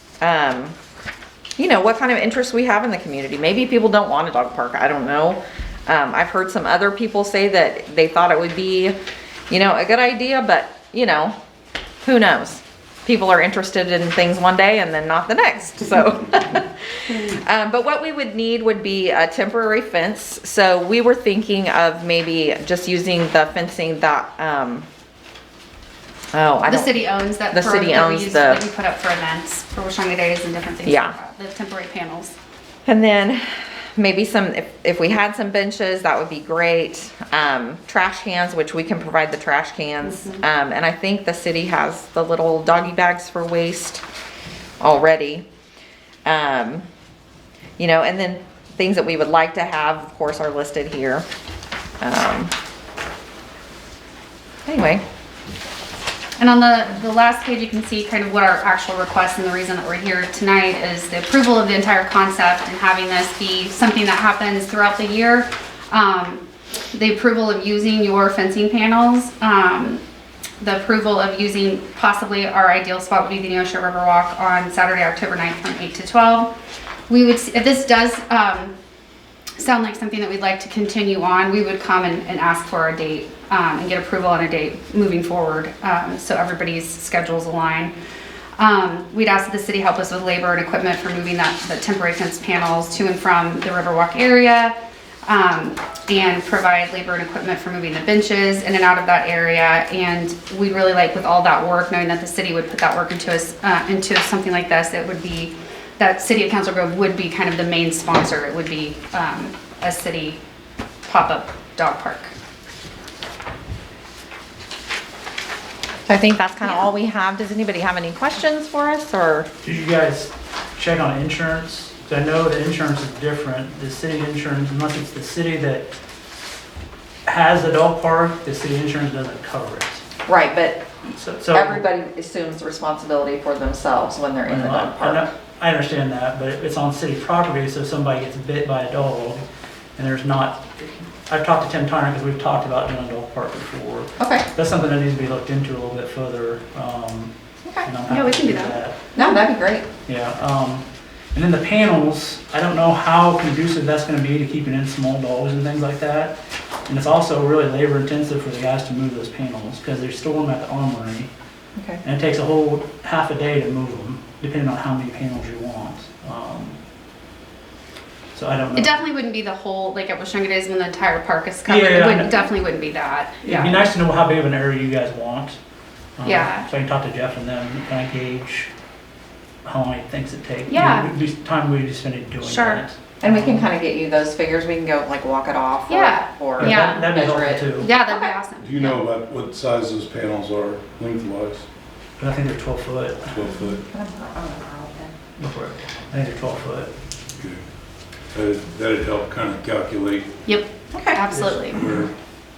um, you know, what kind of interest we have in the community. Maybe people don't want a dog park, I don't know. Um, I've heard some other people say that they thought it would be, you know, a good idea, but, you know, who knows? People are interested in things one day and then not the next, so. Um, but what we would need would be a temporary fence, so we were thinking of maybe just using the fencing that, um, oh, I The don't, city owns that. The for- city that we owns use- the- That we put up for events, for Washanga Days and different things. like Yeah. that, The temporary panels. and then maybe some, if, if we had some benches, that would be great. Um, trash cans, which we can provide the trash cans, um, and I think the city has the little doggy bags for waste already. Um, you know, and then things that we would like to have, of course, are listed here. Um, Anyway, And on the, the last page, you can see kind of what our actual request and the reason that we're here tonight is the approval of the entire concept and having this be something that happens throughout the year. Um, The approval of using your fencing panels, um, the approval of using possibly our ideal spot would be the Neosho River Walk on Saturday, October 9th from 8 to 12. We would, s- if this does, um, sound like something that we'd like to continue on, we would come and, and ask for a date um, and get approval on a date moving forward um, so everybody's schedules align. Um, we'd ask that the city help us with labor and equipment for moving that, the temporary fence panels to and from the Riverwalk area um, and provide labor and equipment for moving the benches in and out of that area. And we'd really like with all that work, knowing that the city would put that work into us, uh, into something like this, it would be, that City of Council Grove would be kind of the main sponsor. It would be, um, a city pop-up dog park. So I think that's kind of all we have. Does anybody have any questions for us or? Did you guys check on insurance? 'Cause I know the insurance is different, the city insurance, unless it's the city that has a dog park, the city insurance doesn't cover it. Right, but So- so- everybody assumes responsibility for themselves when they're in the dog I park. know- I understand that, but it's on city property, so if somebody gets bit by a dog, and there's not, I've talked to Tim Tyner, because we've talked about doing a dog park before. Okay, That's something that needs to be looked into a little bit further, um, and I'm okay. happy Yeah, we to can do do that. that. No, that'd be great. Yeah, um, and then the panels, I don't know how conducive that's gonna be to keeping in small dogs and things like that. And it's also really labor intensive for the guys to move those panels, because they store them at the armory, Okay. and it takes a whole half a day to move them, depending on how many panels you want. Um, So I don't know. It definitely wouldn't be the whole, like at Washunga Days when the entire park is covered. Yeah, It yeah, wouldn't, yeah. definitely wouldn't be that. It'd be Yeah. nice to know how big of an area you guys want. um, Yeah. So I can talk to Jeff and them, and kind of gauge how long he thinks it takes. Yeah. The time we spend doing Sure. that. And we can kind of get you those figures. We can go like walk it off. or- Yeah. Or Yeah. That- That'd be measure helpful it. too. Yeah, that'd be awesome. Do you know about what size those panels are lengthwise? But I think they're 12 foot. Twelve foot? I think they're 12 foot. Okay. That'd- That'd help kind of calculate Yep, Okay. absolutely. where,